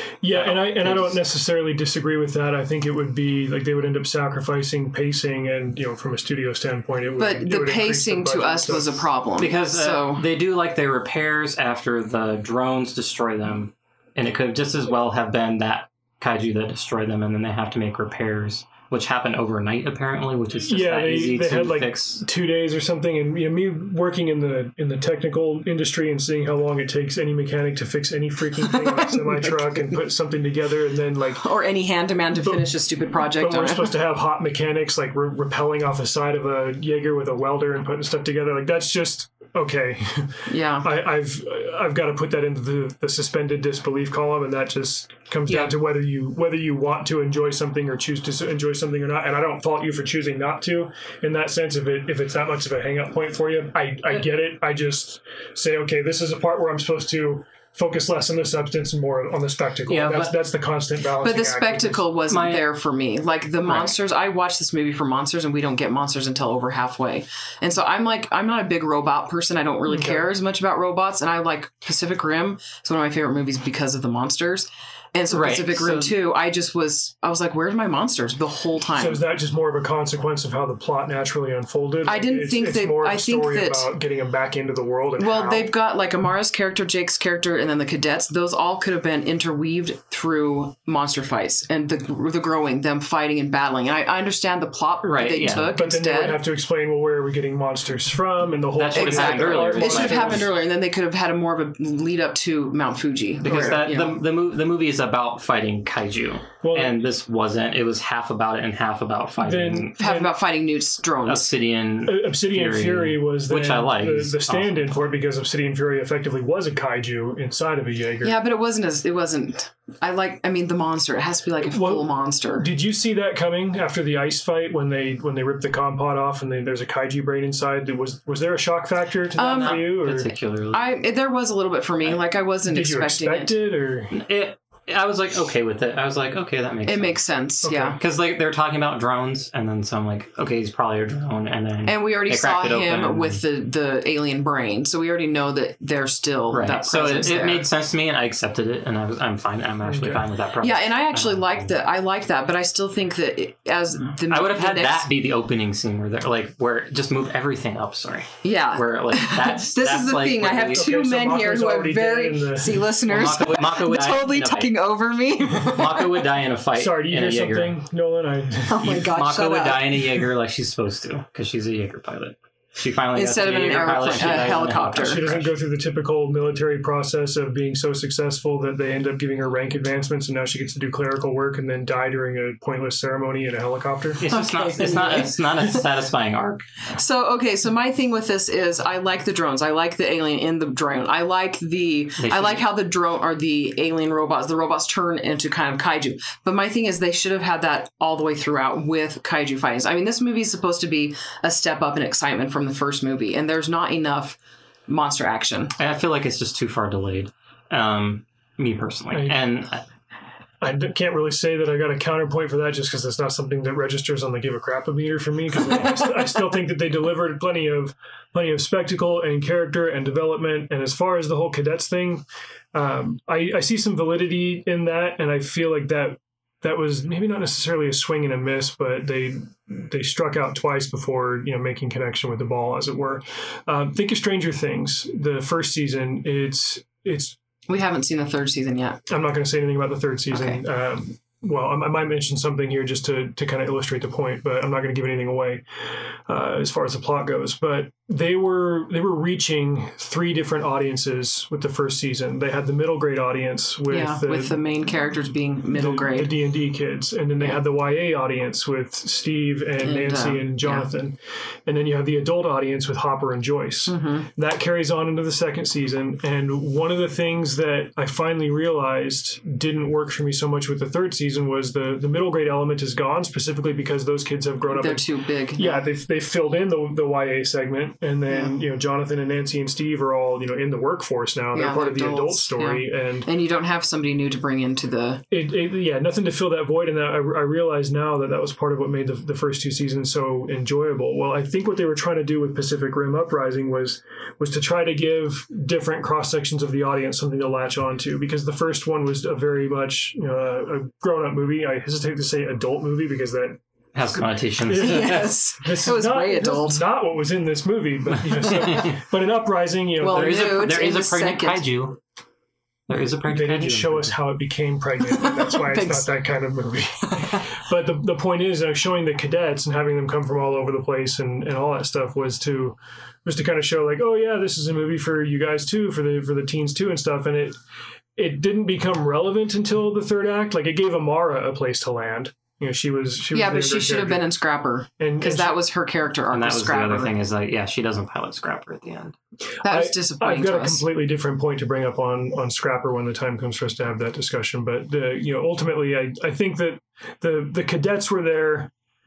Yeah, and I and I don't It's- necessarily disagree with that. I think it would be like they would end up sacrificing pacing, and you know, from a studio standpoint, it would. But it the would increase pacing budget to and us stuff. was a problem because uh, so they do like their repairs after the drones destroy them, and it could just as well have been that kaiju that destroyed them, and then they have to make repairs, which happen overnight apparently, which is just Yeah, that they- easy they to had, like, fix. two days or something. And you know, me working in the in the technical industry and seeing how long it takes any mechanic to fix any freaking thing on a semi truck and put something together, and then like. or any hand to man to finish a stupid project. But on we're it. supposed to have hot mechanics like re- repelling off the side of a Jaeger with a welder and putting stuff together. Like that's just okay. yeah. I, I've I've got to put that into the, the suspended disbelief column, and that just comes Yeah. down to whether you whether you want to enjoy something or choose to s- enjoy something or not. And I don't fault you for choosing not to. In that sense, if it if it's that much of a hang up point for you, I I get it. I just say, okay, this is a part where I'm supposed to focus less on the substance and more on the spectacle. Yeah, that's but- that's the constant balance. But the spectacle wasn't My- there for me. Like the monsters, I watched this movie for monsters, and we don't get monsters until over halfway. And so I'm like, I'm not a big robot person. I don't really care as much about robots. And I like Pacific Rim. It's one of my favorite movies because of the monsters. And so Right, Pacific Rim so- too. I just was, I was like, where's my monsters the whole time? So is that just more of a consequence of how the plot naturally unfolded? I didn't It's- think it's that- more of a I think story that- about getting them back into the world. And Well, how. they've got like Amara's character, Jake's character, and then the cadets. Those all could have been interweaved through monster fights and the the growing, them fighting and battling. And I, I understand the plot Right, that they yeah. took But then they instead. would have to explain, well, where are we getting monsters from, and the whole That should have happened earlier. it should have Monsters. happened earlier, and then they could have had a more of a lead up to Mount Fuji. Because where, that you the, know, the, mo- the movie is about fighting kaiju, Well, and this wasn't. It was half about it and half about fighting Then- have about fighting newt drones. obsidian. Uh, Obsidian Fury, Fury, was then which I like. the, He's the stand-in for it because Obsidian Fury effectively was a kaiju inside of a Jaeger. yeah, but it wasn't as it wasn't. I like. I mean, the monster. It has to be like a Well, full monster. Did you see that coming after the ice fight when they when they ripped the compod off and they, there's a kaiju brain inside? Did- Was was there a shock factor to that Um, for you, or particularly, I it- there was a little bit for me. Like I wasn't did you expecting expect it. it? Or it, I was like okay with it. I was like okay, that makes It sense. makes sense. Okay. Yeah. because like they're talking about drones, and then so I'm like okay, he's probably a drone, and then And we already They saw cracked it him open. with the, the alien brain, so we already know that there's still that Right. So presence it, it there. made sense to me, and I accepted it, and I was I'm fine. I'm actually Okay. fine with that. Premise. yeah, and I actually Um, Mm-hmm. like that. I like that, but I still think that it, as the I would have the had next- that be the opening scene where they're like where just move everything up. Sorry, Yeah, where like that's this that's is the like thing. I what have they- two Okay, so men here Mako's who are already very dead in the- see listeners Mako would, Mako would die totally in a talking over me. fight. Mako would die in a fight. sorry, did you in a hear Jaeger. something, Nolan? I oh my god, Mako shut would up. die in a Jaeger like she's supposed to because she's a Jaeger pilot. She finally Instead got of to be an a pilot, aeroplane- she a died in helicopter. She doesn't go through the typical military process of being so successful that they end up giving her rank advancements, and now she gets to do clerical work and then die during a pointless ceremony in a helicopter. It's just Okay, not. It's not. anyway. It's not a satisfying arc. So okay, so my thing with this is I like the drones. I like the alien in the drone. I like the They I like should- how the drone or the alien robots, the robots turn into kind of kaiju. But my thing is they should have had that all the way throughout with kaiju fightings. I mean, this movie is supposed to be a step up in excitement from the first movie, and there's not enough monster action. I feel like it's just too far delayed. Um, me personally, Right. and I d- can't really say that I got a counterpoint for that just because that's not something that registers on the give a crap a meter for me. Because I, st- I still think that they delivered plenty of plenty of spectacle and character and development. And as far as the whole cadets thing, um, I, I see some validity in that, and I feel like that that was maybe not necessarily a swing and a miss, but they they struck out twice before you know making connection with the ball, as it were. Um, think of Stranger Things, the first season. It's it's We haven't seen the third season yet. I'm not going to say anything about the third season. Um, well, I, I might mention something here just to, to kind of illustrate the point, but I'm not going to give anything away uh, as far as the plot goes. But they were they were reaching three different audiences with the first season. They had the middle grade audience with yeah, the, with the main characters being middle the- the grade. D and D kids, and then they Yeah. had the YA audience with Steve and, And, Nancy um, and Jonathan, and then you have the adult audience with Hopper and Joyce hmm that carries on into the second season. And one of the things that I finally realized didn't work for me so much with the third season was the, the middle grade element is gone, specifically because those kids have grown up. They're and- too big. yeah, they've, they filled in the, the YA segment. And then, you know, Jonathan and Nancy and Steve are all, you know, in the workforce now. They're Yeah, part they're of the adult adults, story. And And you don't have somebody new to bring into the it, it yeah nothing to fill that void and that I, I realize now that that was part of what made the, the first two seasons so enjoyable well i think what they were trying to do with pacific rim uprising was was to try to give different cross sections of the audience something to latch on to because the first one was a very much you know, a- a grown-up movie i hesitate to say adult movie because that has connotations. Yes. this It was is not, way this is adult. not what was in this movie but you know, so, there but an uprising you know Well, is no, a it's there is in a the pregnant second. kaiju. There is a they pregnant kaiju. didn't show us how it became pregnant. and That's why Thanks. it's not that kind of movie. but the, the point is, uh, showing the cadets and having them come from all over the place and, and all that stuff was to was to kind of show like, oh yeah, this is a movie for you guys too, for the for the teens too and stuff. And it it didn't become relevant until the third act. Like it gave Amara a place to land. You know, she was she was yeah, the but she younger should have been character. in Scrapper And- because and that was her character arc. And that was was Scrapper. the other thing is like, yeah, she doesn't pilot Scrapper at the end. That was I- disappointing I've got to a us. completely different point to bring up on on Scrapper when the time comes for us to have that discussion. But the, you know, ultimately, I, I think that the the cadets were there